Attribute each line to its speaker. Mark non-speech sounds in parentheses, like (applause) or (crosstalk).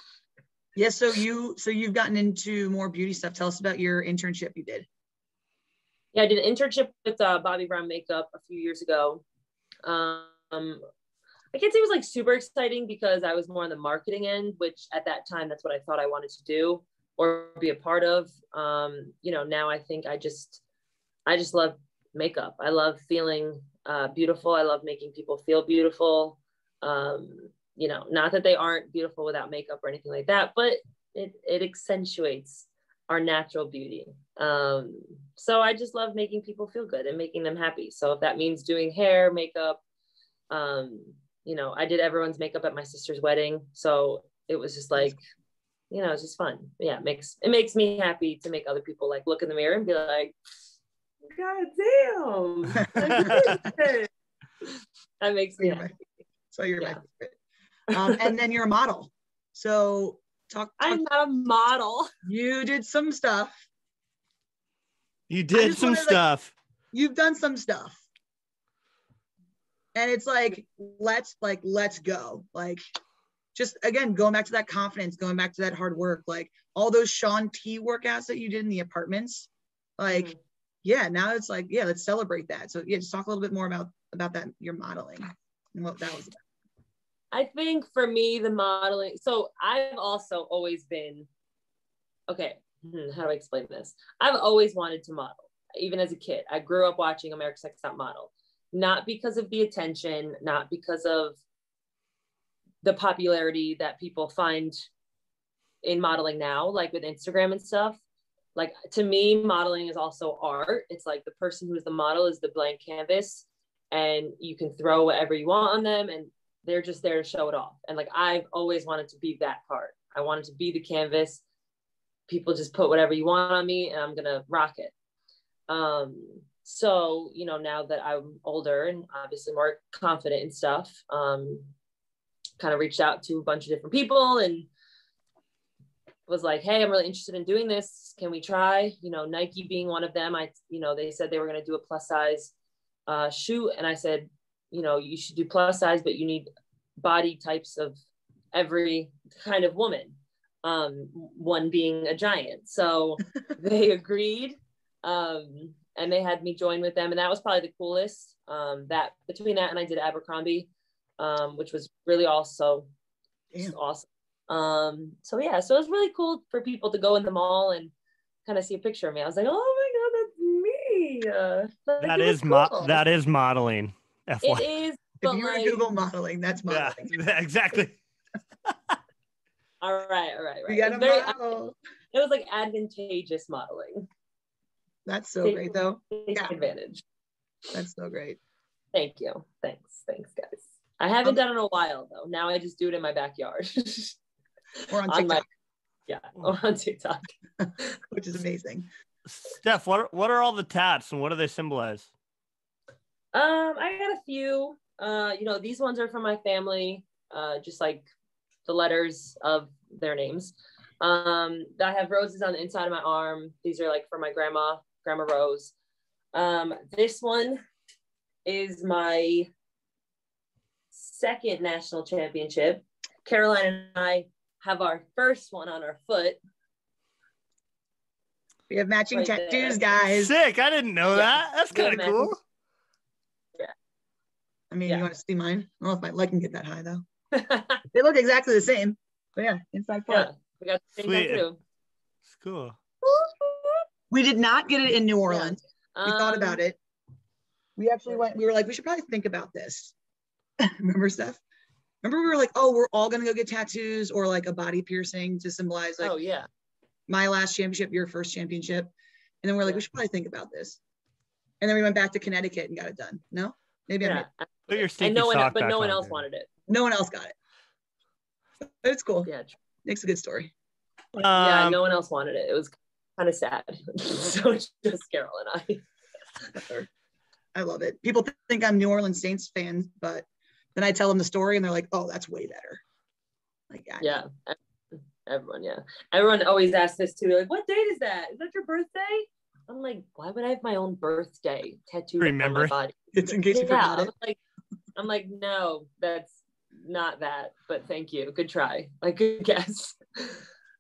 Speaker 1: Yeah, so you so you've gotten into more beauty stuff. Tell us about your internship you did.
Speaker 2: Yeah, I did an internship with uh, Bobbi Brown Makeup a few years ago. Um, I can't say it was like super exciting because I was more on the marketing end, which at that time that's what I thought I wanted to do or be a part of. Um, you know, now I think I just I just love makeup. I love feeling uh, beautiful. I love making people feel beautiful. Um, you know, not that they aren't beautiful without makeup or anything like that, but it, it accentuates our natural beauty. Um, so I just love making people feel good and making them happy. So if that means doing hair, makeup, um, you know, I did everyone's makeup at my sister's wedding. So it was just like, you know, it's just fun. Yeah, it makes it makes me happy to make other people like look in the mirror and be like, God damn. (laughs) (laughs) that makes me happy.
Speaker 1: so you're
Speaker 2: Yeah.
Speaker 1: my favorite. Um, and then you're a model. So talk, talk
Speaker 2: I'm not a model.
Speaker 1: you did some stuff.
Speaker 3: You did some
Speaker 1: wanna, like-
Speaker 3: stuff.
Speaker 1: You've done some stuff. And it's like, let's like, let's go. Like, just again, going back to that confidence, going back to that hard work, like all those Shaun T workouts that you did in the apartments. Like,
Speaker 2: Mhm.
Speaker 1: yeah, now it's like, yeah, let's celebrate that. So yeah, just talk a little bit more about about that, your modeling and what that was about.
Speaker 2: I think for me, the modeling. So I've also always been, okay, hmm, how do I explain this? I've always wanted to model, even as a kid. I grew up watching America's Next Top Model, not because of the attention, not because of the popularity that people find in modeling now, like with Instagram and stuff. Like to me, modeling is also art. It's like the person who's the model is the blank canvas, and you can throw whatever you want on them, and they're just there to show it off. And like I've always wanted to be that part. I wanted to be the canvas. People just put whatever you want on me, and I'm gonna rock it. Um, so you know, now that I'm older and obviously more confident and stuff, um, kind of reached out to a bunch of different people and was like, hey, I'm really interested in doing this. Can we try? You know, Nike being one of them. I, you know, they said they were to do a plus size uh, shoot. And I said, you know, you should do plus size, but you need body types of every kind of woman, um, one being a giant. So (laughs) they agreed. Um, and they had me join with them. And that was probably the coolest. Um, that between that and I did Abercrombie, um, which was really also just awesome. Um, so yeah, so it was really cool for people to go in the mall and kind of see a picture of me. I was like, oh my god, that's me. Uh, like,
Speaker 3: That
Speaker 2: it was
Speaker 3: is mo-
Speaker 2: cool.
Speaker 3: that is modeling.
Speaker 2: It
Speaker 3: FY.
Speaker 2: is,
Speaker 1: If you were
Speaker 2: like,
Speaker 1: Google modeling, that's modeling. (laughs)
Speaker 3: Yeah, exactly. (laughs)
Speaker 2: all right, all right, right.
Speaker 1: We
Speaker 2: It
Speaker 1: got
Speaker 2: was,
Speaker 1: a
Speaker 2: very,
Speaker 1: model.
Speaker 2: it was like advantageous modeling.
Speaker 1: That's so
Speaker 2: Take-
Speaker 1: great, though.
Speaker 2: Take
Speaker 1: Yeah.
Speaker 2: advantage.
Speaker 1: That's so great.
Speaker 2: Thank you. Thanks. Thanks, guys. I haven't
Speaker 1: Um,
Speaker 2: done it in a while though. Now I just do it in my backyard.
Speaker 1: Or on (laughs)
Speaker 2: On my-
Speaker 1: TikTok,
Speaker 2: yeah, or on TikTok.
Speaker 1: which is amazing.
Speaker 3: Stef, what are, what are all the tats and what do they symbolize?
Speaker 2: Um, I got a few. Uh, you know, these ones are from my family, uh, just like the letters of their names. Um, I have roses on the inside of my arm. These are like for my grandma, Grandma Rose. Um, this one is my second national championship. Caroline and I have our first one on our foot.
Speaker 1: We have matching
Speaker 2: Right there.
Speaker 1: tattoos, guys.
Speaker 3: Sick. I didn't know
Speaker 2: Yeah.
Speaker 3: that. That's kind of
Speaker 2: man.
Speaker 3: cool.
Speaker 1: I mean,
Speaker 2: Yeah.
Speaker 1: you want to see mine? I don't know if my leg can get that high though. (laughs) They look exactly the same. But yeah, inside foot.
Speaker 2: yeah, we got the same
Speaker 3: Sweet.
Speaker 2: tattoo.
Speaker 3: It's cool.
Speaker 1: We did not get it in New Orleans. We thought
Speaker 2: Um,
Speaker 1: about it. We actually went, we were like, we should probably think about this. (laughs) Remember, Stef? Remember, we were like, oh, we're all gonna go get tattoos or like a body piercing to symbolize like
Speaker 2: oh yeah.
Speaker 1: my last championship, your first championship. And then we're like,
Speaker 2: Yeah.
Speaker 1: we should probably think about this. And then we went back to Connecticut and got it done. No, maybe I'm
Speaker 2: Yeah.
Speaker 3: Put your
Speaker 2: And no one, but no one
Speaker 3: on,
Speaker 2: else
Speaker 3: dude.
Speaker 2: wanted it.
Speaker 1: no one else got it. But it's cool.
Speaker 2: Yeah,
Speaker 1: Makes a good story.
Speaker 2: yeah.
Speaker 3: Um,
Speaker 2: No one else wanted it. It was kind of sad. (laughs) so just Carol and I.
Speaker 1: I love it. People think I'm New Orleans Saints fan, but then I tell them the story and they're like, oh, that's way better. Like, yeah.
Speaker 2: Yeah. Everyone, yeah. Everyone always asks this too. Like, what date is that? Is that your birthday? I'm like, why would I have my own birthday tattooed
Speaker 3: Remember
Speaker 2: on my body?
Speaker 1: It's in case you
Speaker 2: yeah,
Speaker 1: forgot
Speaker 2: I'm like, I'm like, no, that's not that. But thank you. Good try. (laughs) Like, good guess. (laughs)